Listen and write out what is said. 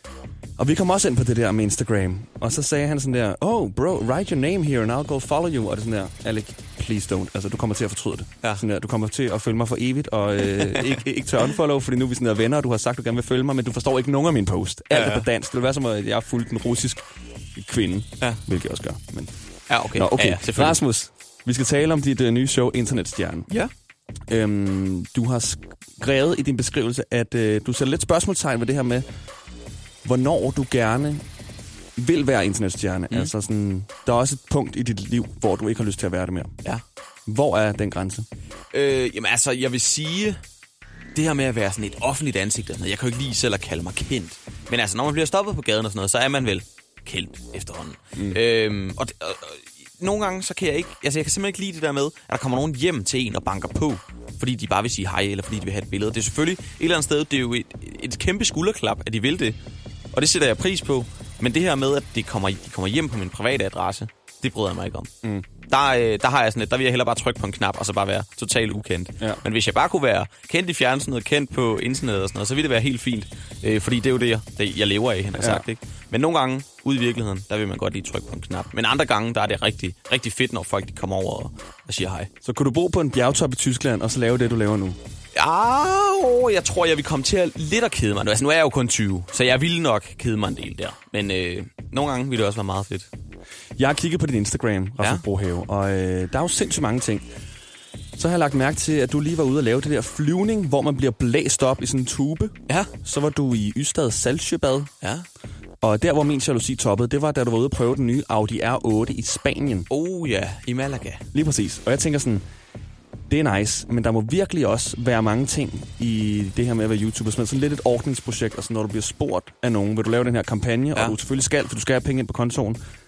Og vi kom også ind på det der med Instagram. Og så sagde han sådan der, oh bro, write your name here and I'll go follow you. Og det er sådan der, Alec, please don't. Altså, du kommer til at fortryde det. Ja. Sådan der, du kommer til at følge mig for evigt og øh, ikke, ikke tør unfollow, fordi nu er vi sådan der venner, og du har sagt, du gerne vil følge mig, men du forstår ikke nogen af mine post. Alt Ja, er ja. på dansk. Det vil være som, at jeg har fulgt en russisk kvinde, ja. Ja. hvilket jeg også gør. Men... Ja, okay. Nå, okay. Ja, Ja, ja, selvfølgelig. Rasmus, vi skal tale om dit uh, nye show, Internetstjernen. Ja. Øhm, du har skrevet i din beskrivelse, at øh, du sætter lidt spørgsmålstegn ved det her med, hvornår du gerne vil være internetstjerne. Mm. Altså sådan, der er også et punkt i dit liv, hvor du ikke har lyst til at være det mere. Ja. Hvor er den grænse? Øh, jamen altså, jeg vil sige, det her med at være sådan et offentligt ansigt og sådan noget, jeg kan jo ikke lige selv at kalde mig kendt. Men altså, når man bliver stoppet på gaden og sådan noget, så er man vel kendt efterhånden. Mm. Øhm, og, det- og, og nogle gange, så kan jeg ikke, altså jeg kan simpelthen ikke lide det der med, at der kommer nogen hjem til en og banker på, fordi de bare vil sige hej, eller fordi de vil have et billede. Det er selvfølgelig et eller andet sted, det er jo et, et kæmpe skulderklap, at de vil det. Og det sætter jeg pris på. Men det her med, at de kommer, de kommer hjem på min private adresse, det bryder jeg mig ikke om. Mm. Der, øh, der har jeg sådan et, der vil jeg hellere bare trykke på en knap, og så bare være totalt ukendt. Ja. Men hvis jeg bare kunne være kendt i fjernsynet, kendt på internettet og sådan noget, så ville det være helt fint. Øh, fordi det er jo det, jeg, det, jeg lever af, han har Ja. ja. sagt. Ikke? Men nogle gange ude i virkeligheden, der vil man godt lige trykke på en knap. Men andre gange, der er det rigtig, rigtig fedt, når folk de kommer over og, og siger hej. Så kunne du bo på en bjergtop i Tyskland, og så lave det, du laver nu? Au, jeg tror, jeg vil komme til at lidt at kede mig. Nu, altså, nu er jeg jo kun 20, så jeg ville nok kede mig en del der. Men øh, nogle gange ville det også være meget fedt. Jeg har kigget på din Instagram, Rasmus ja. Ja. Brohave, og øh, der er jo sindssygt mange ting. Så har jeg lagt mærke til, at du lige var ude og lave det der flyvning, hvor man bliver blæst op i sådan en tube. Ja. Så var du i Ystad Saltsjøbad. Ja. Og der, hvor min jalousi toppede, det var, da du var ude og prøve den nye Audi R8 i Spanien. Oh ja, i Malaga. Lige præcis. Og jeg tænker sådan, det er nice, men der må virkelig også være mange ting i det her med at være YouTuber, som er sådan lidt et ordningsprojekt, og sådan, når du bliver spurgt af nogen, vil du lave den her kampagne, ja. Ja. og du selvfølgelig skal, for du skal have penge ind på kontoen.